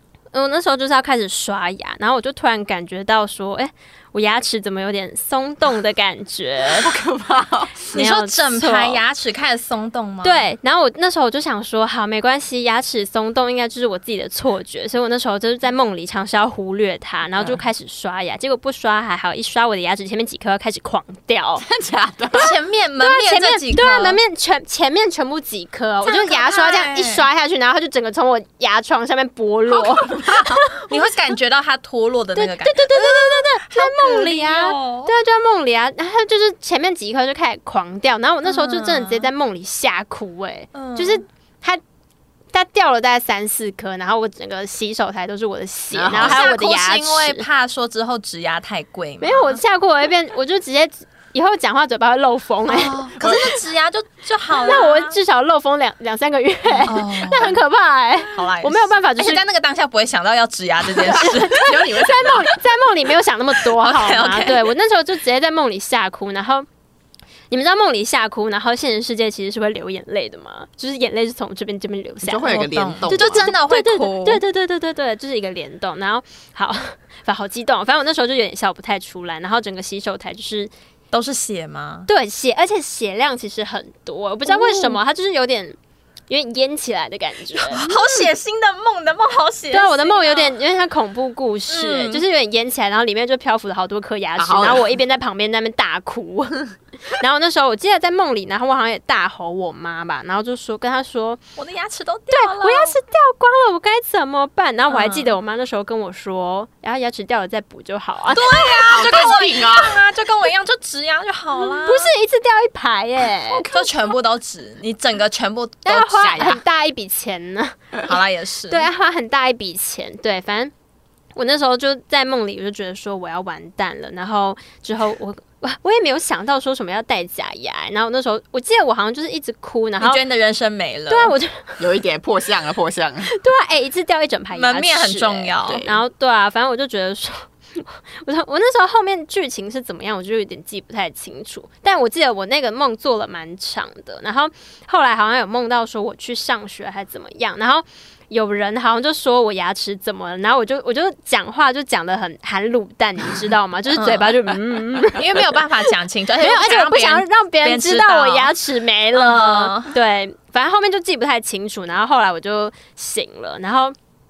嗯我那时候就是要开始刷牙，然后我就突然感觉到说，哎、我牙齿怎么有点松动的感 觉？好可怕哦。你没说有整排错牙齿开始松动吗？，对，然后我那时候我就想说，好，没关系，牙齿松动应该就是我自己的错觉，所以我那时候就是在梦里尝试要忽略嗯它，然后就开始刷牙，结果不刷还好，一刷我的牙齿前面几颗开始狂掉，真的 假的？哦前面门面前这几面颗对啊，门面全前面全部几颗哦，我这样很就可牙刷这怕样一欸刷下去，然后它就整个从我牙床上面剥落，哦 你会感觉到它脱落的那个感觉，对对对对对对，在梦里好啊可怜哦，对啊，就在梦里啊，然后就是前面几颗就开始狂掉，然后我那时候就真的直接在梦里吓哭、欸，嗯就是它它掉了大概三四颗，然后我整个洗手台都是我的血，然后然后还有我吓的哭牙是因为齿，怕说之后植牙太贵吗？没有我吓哭，我会变，我就直接以后讲话嘴巴会漏风、欸，哎、哦，可是那植牙就就好了。 那我至少漏风两两三个月，哦， 那很可怕哎、好啦，我没有办法，就而是且在那个当下不会想到要植牙这件事。哎只有你会在梦里，在梦里没有想那么 多，好 OK，OK 吗？对我那时候就直接在梦里吓哭，然后。你们知道梦里吓哭，然后现实世界其实是会流眼泪的吗？就是眼泪是从这边这边流下来，就会有一个联动我懂， 就真的会哭。对对对对对对，就是一个联动。然后好， 反正好激动哦，反正我那时候就有点笑不太出来。然后整个洗手台就是都是血吗？对血，而且血量其实很多，我不知道为什么，它就是有点有点淹起来的感觉。好血腥的梦，你的梦好血腥。嗯对啊，我的梦有点有点像恐怖故事、嗯就是有点淹起来，然后里面就漂浮了好多颗牙齿，好恶然后我一边在旁边在那边大哭， 然后那时候我记得在梦里，然后我好像也大吼我妈吧，然后就说跟她说我的牙齿都掉了。我牙齿掉光了，我该怎么办？然后我还记得我妈那时候跟我说，然后牙齿掉了再补就好啊，不 好淡定啊！啊，就跟我一样，就植牙就好 啦。是一次掉一排耶、就全部都植，你整个全部都但要花假牙很。大一笔钱呢。好啦，也是。 对，要啊花很大一笔钱。对，反正我那时候就在梦里，我就觉得说我要完蛋了。然后之后我 我我也没有想到说什么要戴假牙。然后那时候我记得我好像就是一直哭，然你后觉得你的人生没了？对啊，我就有一点破相了，破相了。 对啊，哎、一次掉一整排牙齿、门面很重哎。要。对然后对啊，反正我就觉得说。我说我那时候后面剧情是怎么样，我就有点记不太清楚。但我记得我那个梦做了蛮长的，然后后来好像有梦到说我去上学还怎么样，然后有人好像就说我牙齿怎么了，然后我就我就讲话就讲的很含卤蛋，你们知道吗？就是嘴巴就嗯，嗯嗯 因为没有办法讲清楚，而且没有，而且我让不别想人让别别人人知知道我道牙齿没了。嗯对，反正后面就记不太清楚，然后后来我就醒了，然后。